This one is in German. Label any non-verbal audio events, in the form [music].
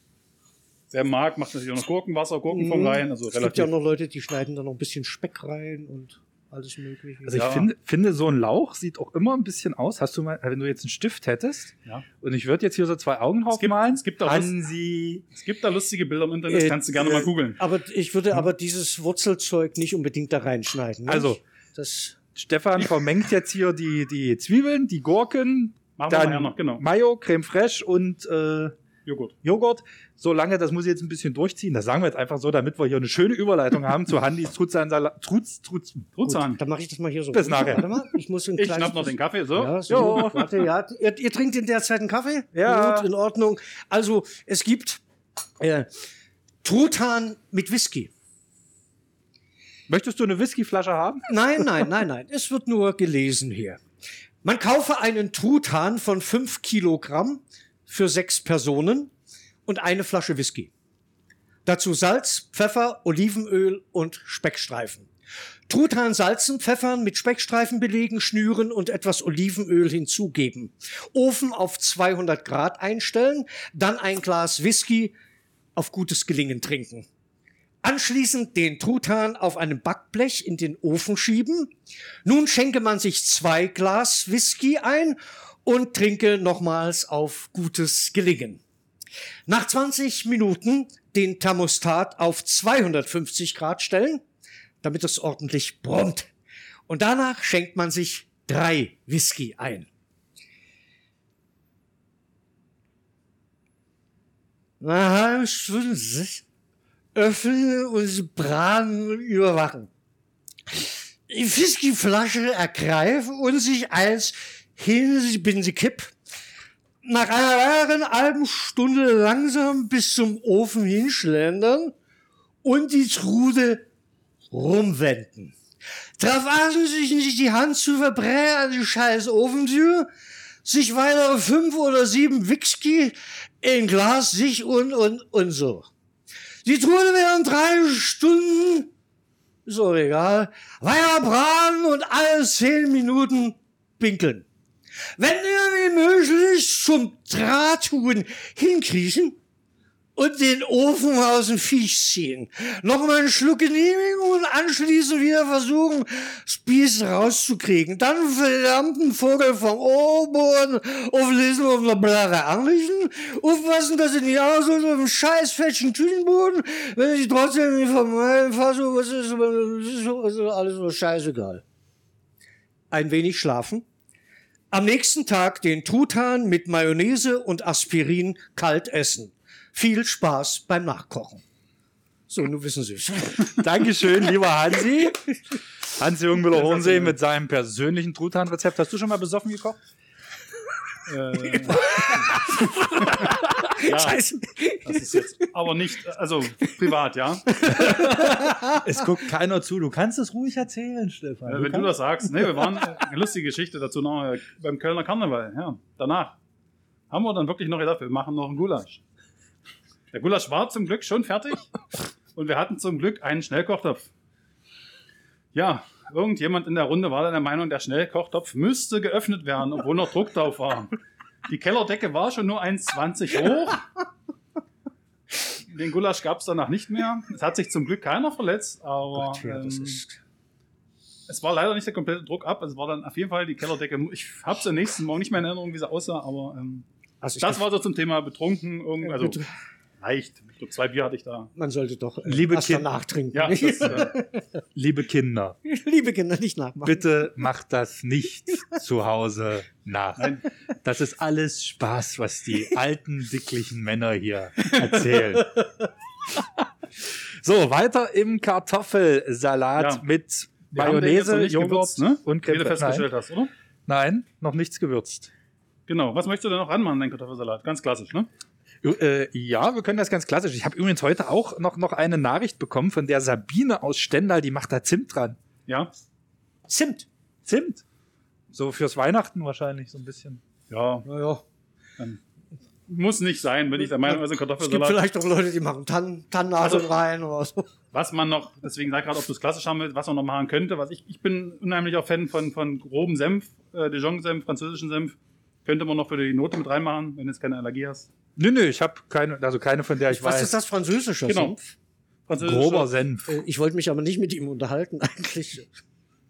Wer mag, macht natürlich auch noch Gurkenwasser, Gurkenfond rein, also mhm. es gibt ja relativ. auch noch Leute, die schneiden da noch ein bisschen Speck rein und alles Mögliche. Also Ja. ich finde, finde, so ein Lauch sieht auch immer ein bisschen aus. Hast du mal, wenn du jetzt einen Stift hättest Ja. und ich würde jetzt hier so zwei Augen drauf gibt- malen. es gibt auch Hansi. Es gibt da lustige Bilder im Internet, Äh, kannst du gerne äh, mal googeln. Hm? aber ich würde aber dieses Wurzelzeug nicht unbedingt da reinschneiden. ne? Also. Das, Stefan vermengt jetzt hier die, die Zwiebeln, die Gurken, Machen wir nachher dann noch, genau. Mayo, Creme Fraiche und äh, Joghurt. Joghurt. Solange, das muss ich jetzt ein bisschen durchziehen. Das sagen wir jetzt einfach so, damit wir hier eine schöne Überleitung haben zu Handys Trutzahnsalat. Trutz, Trutz. Trutzahn. dann mache ich das mal hier so. Bis runter. nachher. Warte mal, ich muss ein Ich kleines schnapp noch den Kaffee, so. Ja, Jo. so gut, warte, ja. Ihr, ihr trinkt in der Zeit einen Kaffee? Ja. Gut, in Ordnung. Also, es gibt äh, Truthahn mit Whisky. Möchtest du eine Whiskyflasche haben? [laughs] Nein, nein, nein, nein. Es wird nur gelesen hier. Man kaufe einen Truthahn von 5 Kilogramm für sechs Personen und eine Flasche Whisky. Dazu Salz, Pfeffer, Olivenöl und Speckstreifen. Truthahn salzen, pfeffern, mit Speckstreifen belegen, schnüren und etwas Olivenöl hinzugeben. Ofen auf 200 Grad einstellen, dann ein Glas Whisky auf gutes Gelingen trinken. Anschließend den Truthahn auf einem Backblech in den Ofen schieben. Nun schenke man sich zwei Glas Whisky ein und trinke nochmals auf gutes Gelingen. Nach 20 Minuten den Thermostat auf 250 Grad stellen, damit es ordentlich brummt. Und danach schenkt man sich drei Whisky ein. Aha, schön öffnen und braten und überwachen. Die Whiskyflasche ergreifen und sich als Hinbindekipp nach einer weiteren halben Stunde langsam bis zum Ofen hinschlendern und die Trude rumwenden. Darauf aßen sich nicht die Hand zu verbrennen an die scheiß Ofentür, sich weiter um fünf oder sieben Whisky in Glas sich und und und so. Die Trude während drei Stunden, ist auch egal, weiter braten und alle zehn Minuten pinkeln. Wenn irgendwie möglich zum Drahthuhn hinkriechen und den Ofen aus dem Viech ziehen. Nochmal einen Schluck genehmigen und anschließend wieder versuchen, Spieß rauszukriegen. Dann verdammten Vogel vom Ohrboden auflesen auf der Blare anrichten. Aufpassen, dass sie nicht aus auf dem scheiß fettchen Tütenboden, wenn sie trotzdem nicht vermeiden, fassen, was ist, was ist, was ist alles nur scheißegal. Ein wenig schlafen. Am nächsten Tag den Truthahn mit Mayonnaise und Aspirin kalt essen. Viel Spaß beim Nachkochen. So, nun wissen Sie [laughs] es. [laughs] Dankeschön, lieber Hansi. Hansi Jungmüller Hornsee mit seinem persönlichen Truthahnrezept. Hast du schon mal besoffen gekocht? Äh, ja, das ist jetzt aber nicht, also privat, ja. Es guckt keiner zu. Du kannst es ruhig erzählen, Stefan. Äh, wenn du das sagst. Nee, wir waren äh, eine lustige Geschichte dazu noch äh, beim Kölner Karneval. Ja, danach haben wir dann wirklich noch gedacht, wir machen noch einen Gulasch. Der Gulasch war zum Glück schon fertig und wir hatten zum Glück einen Schnellkochtopf. Ja, irgendjemand in der Runde war dann der Meinung, der Schnellkochtopf müsste geöffnet werden, obwohl noch Druck drauf war. Die Kellerdecke war schon nur 1,20 hoch. Den Gulasch gab es danach nicht mehr. Es hat sich zum Glück keiner verletzt, aber Gott, ja, das ähm, ist. es war leider nicht der komplette Druck ab. Es war dann auf jeden Fall die Kellerdecke. Ich hab's am nächsten Morgen nicht mehr in Erinnerung, wie sie aussah, aber ähm, Also ich das glaub, war so zum Thema betrunken. irgend- Also betr- leicht. Ich glaub, zwei Bier hatte ich da. man sollte doch äh, Liebe erst Kind- danach trinken. [laughs] Ja, das, äh, Liebe Kinder, Liebe Kinder, nicht nachmachen. bitte macht das [laughs] nicht zu Hause nach. Das ist alles Spaß, was die alten, dicklichen Männer hier erzählen. [laughs] So, weiter im Kartoffelsalat Ja. mit wir haben den jetzt noch Mayonnaise, nicht Joghurt gewürzt, ne? und Wie Käse. du Nein, festgestellt hast, oder? nein, noch nichts gewürzt. Genau. Was möchtest du denn noch ranmachen, dein Kartoffelsalat? Ganz klassisch, ne? Ju- Äh, ja, wir können das ganz klassisch. Ich habe übrigens heute auch noch, noch eine Nachricht bekommen von der Sabine aus Stendal, die macht da Zimt dran. Ja. Zimt. Zimt. So fürs Weihnachten wahrscheinlich so ein bisschen. Ja. Naja, Muss nicht sein, bin ich der Meinung. Also es gibt Kartoffelsalat. vielleicht auch Leute, die machen Tannen, Tannennadeln Also- rein oder so. Was man noch, deswegen sag gerade, ob du es klassisch haben willst, was man noch machen könnte. Was ich, ich bin unheimlicher Fan von, von grobem Senf, äh, Dijon-Senf, französischen Senf. Könnte man noch für die Note mit reinmachen, wenn du jetzt keine Allergie hast. Nö, nö, ich habe keine, also keine von der ich Was weiß. ist das französische Genau. Senf? Französischer- Grober Senf. Äh, Ich wollte mich aber nicht mit ihm unterhalten [laughs] eigentlich.